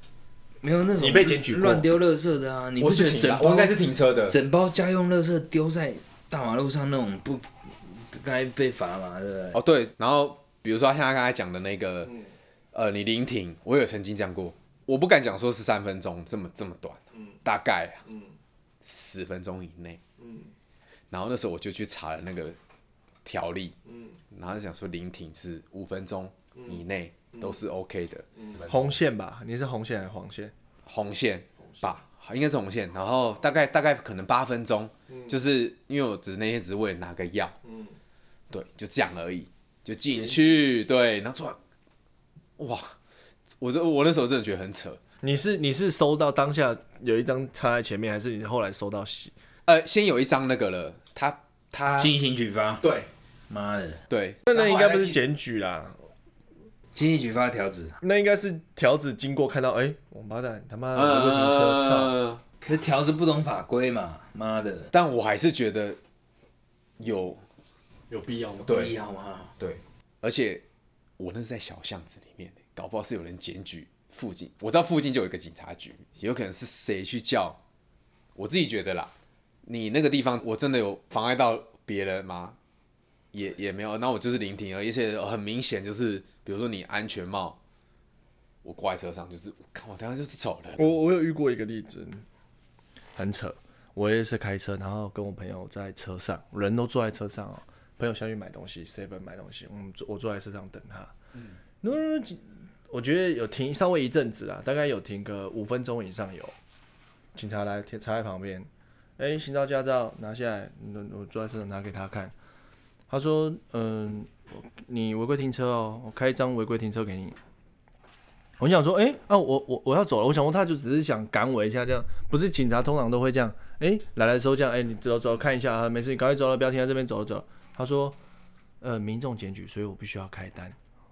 没有那种你被检举过乱丢垃圾的啊，你不我觉是得停整的，包我应该是停车的。整包家用垃圾丢在大马路上那种不不该被罚嘛，对不对？哦，对，然后比如说像他刚才讲的那个，呃，你临停，我有曾经讲过，我不敢讲说是三分钟这么这么短，大概啊，十分钟以内，然后那时候我就去查了那个条例，然后就想说临停是五分钟以内都是 OK 的，红线吧？你是红线还是黄线？红线吧，应该是红线。然后大概大概可能八分钟，就是因为我只那天只是为了拿个药，对，就这样而已，就嗯进去，对，然后突然，哇，我这我那时候真的觉得很扯。你是你是收到当下有一张插在前面，还是你后来收到洗？呃，先有一张那个了，他他进行举发，对妈的，对，那那应该不是检举啦，进行举发条子，那应该是条子经过看到，哎、王八蛋，他嗯妈的违规停车，操、呃，可是条子不懂法规嘛，妈的，但我还是觉得有有必要吗？对必要吗？对，而且我那是在小巷子里面，搞不好是有人检举附近，我知道附近就有一个警察局，也有可能是谁去叫，我自己觉得啦，你那个地方我真的有妨碍到别人吗？也也没有，那我就是聆听而已，而且很明显就是，比如说你安全帽，我挂在车上，就是我看我等下就是走人，我我有遇过一个例子，很扯。我也是开车，然后跟我朋友在车上，人都坐在车上哦。朋友下去买东西，seven 买东西，我们坐我坐在车上等他。嗯，我觉得有停稍微一阵子啦，大概有停个五分钟以上有。警察来停插在旁边，哎、行照驾照拿下来，嗯我坐在车上拿给他看。他说：“嗯，我你违规停车哦，我开一张违规停车给你。”我想说，哎、啊，我我我要走了。我想说，他就只是想赶我一下，这样不是警察通常都会这样，哎、来的时候这样，哎、你走走看一下啊，没事，你赶快走了，不要停在这边走了走了。他说，呃，民众检举，所以我必须要开单。